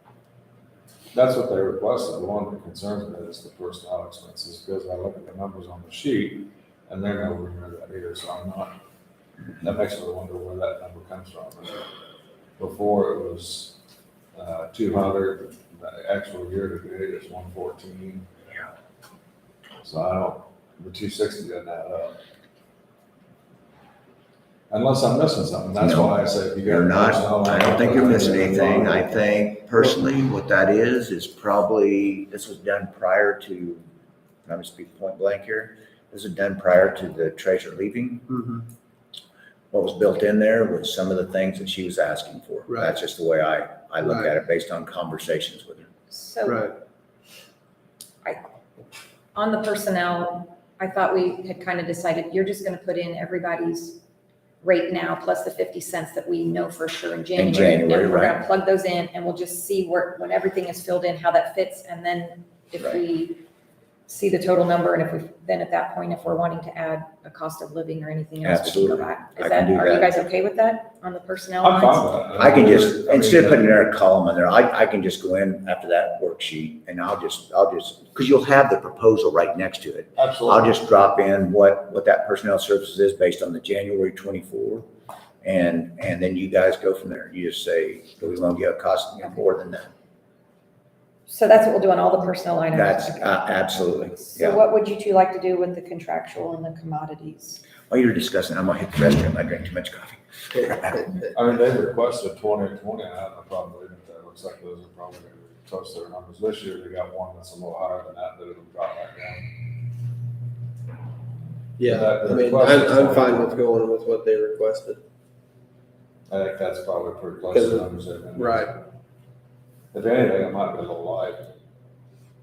That's what they requested. The one that concerns me is the personnel expenses, because I look at the numbers on the sheet, and they're nowhere near that either, so I'm not, that makes me wonder where that number comes from. Before it was, uh, two hundred, the actual year to date is one fourteen. So I don't, the two sixty doesn't add up. Unless I'm missing something, that's No, why I say if you got. You're not, personnel, I don't think you're missing I'm anything. wrong. I think personally what that is, is probably, this was done prior to, I'm gonna speak point blank here. This was done prior to the treasurer leaving. Mhm. What was built in there was some of the things that she was asking for. Right. That's just the way I, I look Right. at it based on conversations with her. So Right, on the personnel, I thought we had kind of decided, you're just gonna put in everybody's rate now, plus the fifty cents that we know for sure in January. January, And we're gonna right. plug those in, and we'll just see where, when everything is filled in, how that fits, and then if Right. we see the total number, and if we, then at that point, if we're wanting to add a cost of living or anything else, we can go Absolutely. back. I Is can that, do are you that. guys okay with that on the personnel I'm lines? fine with that. I can just, mean, uh, instead of that- putting another column in there, I, I can just go in after that worksheet and I'll just, I'll just, because you'll have the proposal right next to it. Absolutely. I'll just drop in what, what that personnel services is based on the January twenty-four. And, and then you guys go from there. You just say, do we want to get a cost more than that? So that's what we'll do on all the personnel line items. That's, uh, absolutely, So yeah. what would you two like to do with the contractual and the commodities? While you're discussing, I'm gonna hit the restroom. I drank too much coffee. I mean, they requested twenty and twenty, I have no problem with it, that looks like those are probably gonna touch their numbers. This year, they got one that's a little higher than that, that it'll drop back down. yeah, That- I mean, that- I'm, I'm fine with going with what they requested. I think that's probably pretty close to the numbers they've been. Right. If anything, it might be a little light.